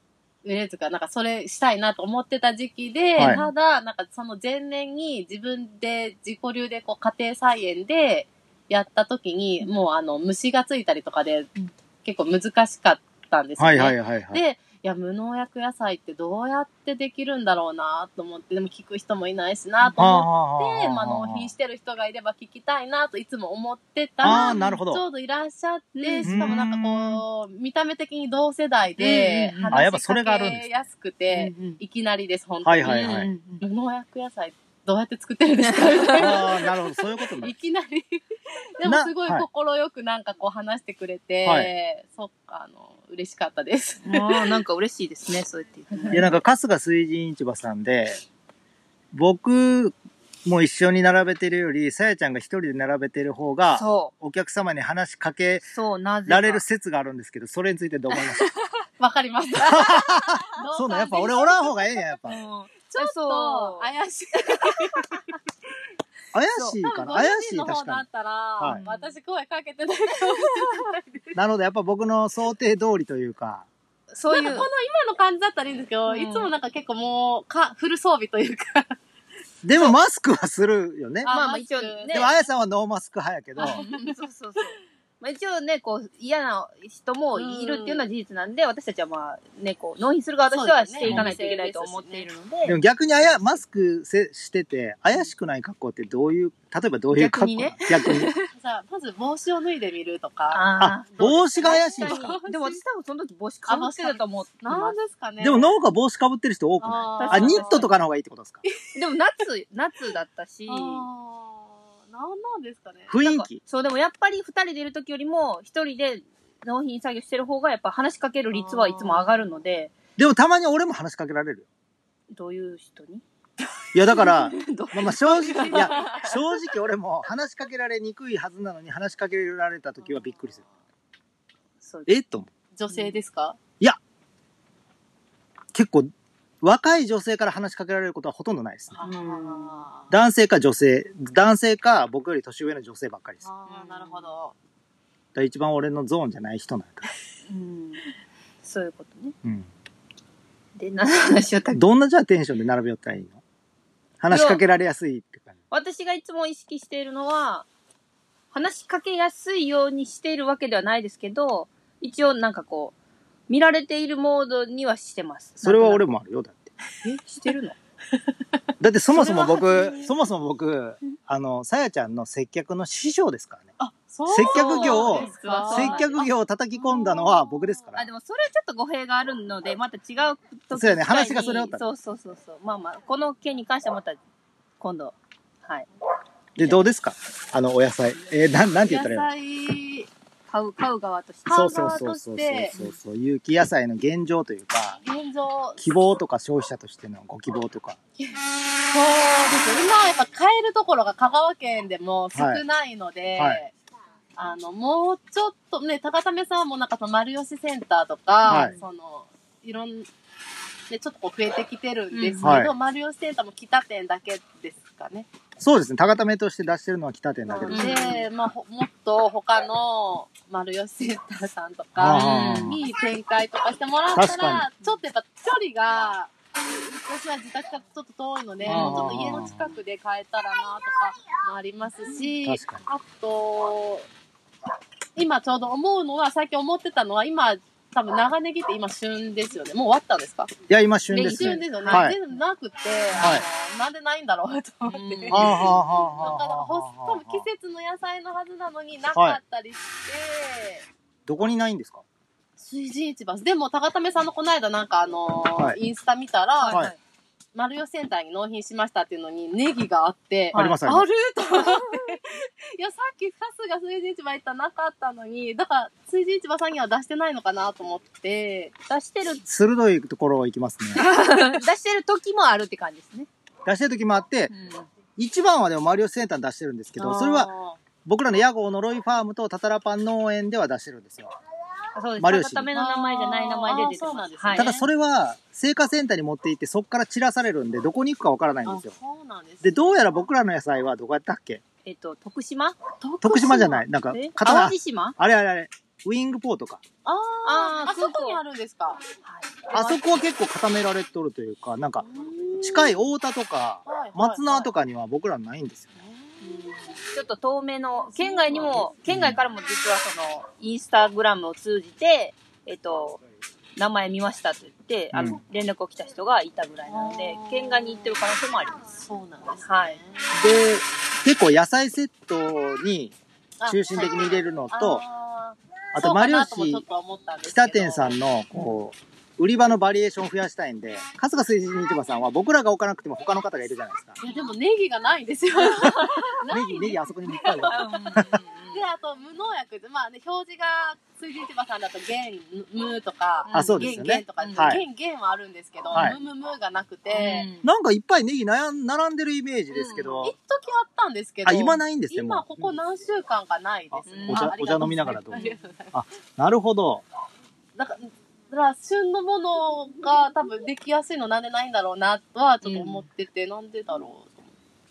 植えるというか、なんかそれしたいなと思ってた時期で、はいただ、なんかその前年に自分で自己流でこう家庭菜園でやった時に、もうあの虫がついたりとかでうん結構難しかったんですよね。はいはいはいはい。で、いや、無農薬野菜ってどうやってできるんだろうなと思って、でも聞く人もいないしなと思って、まあ納品してる人がいれば聞きたいなといつも思ってたあらあ、、なるほちょど。うどいらっしゃっうて、んしかもなんかこう、見た目的に同世代で、うんうんうんあやっぱそれがあるんです話しかねけやすくて、うんうんいきなりです、本当に。はいはいうんうん無農薬野菜どうやって作ってるんですか みたいな。ああ、なるほど。そういうことなのいきなり。でもすごいはい快くなんかこう話してくれて、はそっか、あの、嬉しかったです。 うん。もうなんか嬉しいですね、そうやって言っていや、なんか、春日水神市場さんで、僕も一緒に並べてるより、さやちゃんが一人で並べてる方が、そお客様に話しかけう、そう、なぜかられる説があるんですけど、それについてどう思いますかわかりま した。そうなんやっぱ同感俺ですおらん方がええねんや、やっうぱ。怪んちょっとそう怪しい。しい多か分なご怪自し身い、の確方だかに。ったら、はい私声かけてないなので、やっぱ僕の想定通りというか、そういなんう かこ、の今の感じだったらいいんですけど、うんいつもなんか結構もう、か、フル装備というか。でもマスクはするよね。まあまあマスク一応ねでも、あやさんはノーマスク派やけど、うんそうそうそう。まあ、一応ね、こう、嫌な人もいるっていうのは事実なんで、私たちはまあ、ね、こう、納品する側としてはしていかないといけないと思っているので、でも逆にあや、マスクせしてて、怪しくない格好ってどういう、例えばどういう格好逆にね。逆に。じ ゃあ、まず帽子を脱いでみるとか。ああ、帽子が怪しいんで確すかかに。でも私多分その時帽子かぶってたと思ってなまんですかね。でも、農家帽子かぶってる人多くないああーニットとかの方がいいってことですかす。でも夏、夏だったしあ、ーなんなんですかね。雰囲なんか気。そう、でもやっぱり二人でいる時よりも、一人で納品作業してる方がやっぱ話しかける率はいつも上がるので、でもたまに俺も話しかけられるよ。どういう人にいや、だから、 どうまあまあ正直、いや、正直俺も話しかけられにくいはずなのに話しかけられた時はびっくりする。そうえっと思う、女性ですか結構若い女性から話しかけられることはほとんどないですね。あー男性か女性、男性か僕より年上の女性ばっかりです。だかあー、なるほど。ら一番俺のゾーンじゃない人なんだ。うんそういうことね。うん。で、何の話をたっけどんなじゃあテンションで並べよったらいいの話しかけられやすいって感じ。私がいつも意識しているのは、話しかけやすいようにしているわけではないですけど、一応なんかこう、見られているモードにはしてます。それは俺もあるよ、だ って。え、してるのだってそもそもそれは初僕、耳そもそも僕、あの、さやちゃんの接客の師匠ですからね。あ、そう接客業をですかあー接客業を叩き込んだのは僕ですかあ、らで。もそれはちょっと語弊があるので、また違う時そうやね機会に話がそれだったねそうそうそうそう。まあまあ、この件に関してはまた、今度。はい。で、どうですかあの、お野菜。えー、なん、なんて言野ったらいいの菜、買う、買う側として。買そううそう側そうとそしうてそうそう。有機野菜の現状というか、現状、希望とか消費者としてのご希望とか。そうです。今やっぱ買えるところが香川県でも少ないので、はいはいあの、もうちょっとね、高ためさんもなんかその丸吉センターとか、はいその、いろん、で、ちょっとこう増えてきてるんですけうんはいど、丸吉センターも北店だけですかね。そうですね。高ためとして出してるのは北店なだけのど。で、まあ、ほもっと他の丸吉センターさんとあかーに展開とかしてもらった、確からちょっとやっぱ距離が、私は自宅からちょっと遠いので、あーもうちょっと家の近くで買えたらなとかもありますし、確かに。あと、今ちょうど思うのは、最近思ってたのは、今、多分長ネギって今旬ですよね。もう終わったんですかいや、今旬で一すね。瞬ですよね。はい。全部なくて、はいあのなんでないんだろうと思って。うんなはあんかはあはあはあはほあ多分季節の野菜のはずなのになかったりして、どこにないんですか水神市場でも、高ためさんのこの間なんかあのーはいインスタ見たら、はい丸代センターに納品しましたっていうのにネギがあって、ありますあありますると思って。いや、さっき春日水神市場行ったらなかったのに、だから水神市場さんには出してないのかなと思って、出してる、鋭いところを行きますね。 出してる時もあるって感じですね。出してる時もあって、一番はでもマリオセンターに出してるんですけど、それはは、僕らの屋号のロイファームとタタラパン農園では出してるんですよ。あそうです。マリオた氏ための名前じゃない名前で出てあーそうなんですねはいただそれは、生花センターに持って行って、そこから散らされるんで、どこに行くかわからないんですよあ。そうなんですね。。で、どうやら僕らの野菜はどこやったっけえっと、徳島徳島じゃないいなんかえ、片淡あ路島あれあれあれ、ウィングポートか。あああーあそこにあるんですか。あそこは結構固められとるというか、なんか、近い大田とかはいはいはい、松縄とかには僕らないんですよね。ちょっと遠目の、県外にも、県外からも実はその、インスタグラムを通じて、えっと、名前見ましたと言って、あうのん、連絡を来た人がいたぐらいなので、県外に行ってる可能性もあります。そうなんです、はい。で、結構野菜セットに中心的に入れるのと、あーあと、有そうかなともちょ吉っと思ったんですけど北店さんの、こう、売り場のバリエーションを増やしたいんで、春日水神市場さんは僕らが置かなくても他の方がいるじゃないですか。いや、でもネギがないんですよ。ネギ、ネギあそこにいっ ぱいある。で、あと、無農薬で、まあね、表示が、水神市場さんだと、ゲン、ムとか、あ、そうでゲすよン、ゲンねと。か、うんはいゲン、ゲンはあるんですけど、はいムムムがなくて、で、なんかいっぱいネギ悩ん並んでるイメージですけ一ど時、あったんですけど、あ、今ないんですね、今もここ何週間かないですね。あお茶あありがとお茶うございます飲みながらどうぞありがとうございますう。なるほど。なんか、だから旬のものが多分できやすいのなんでないんだろうなとはちょっと思ってて、なんでだろうと思って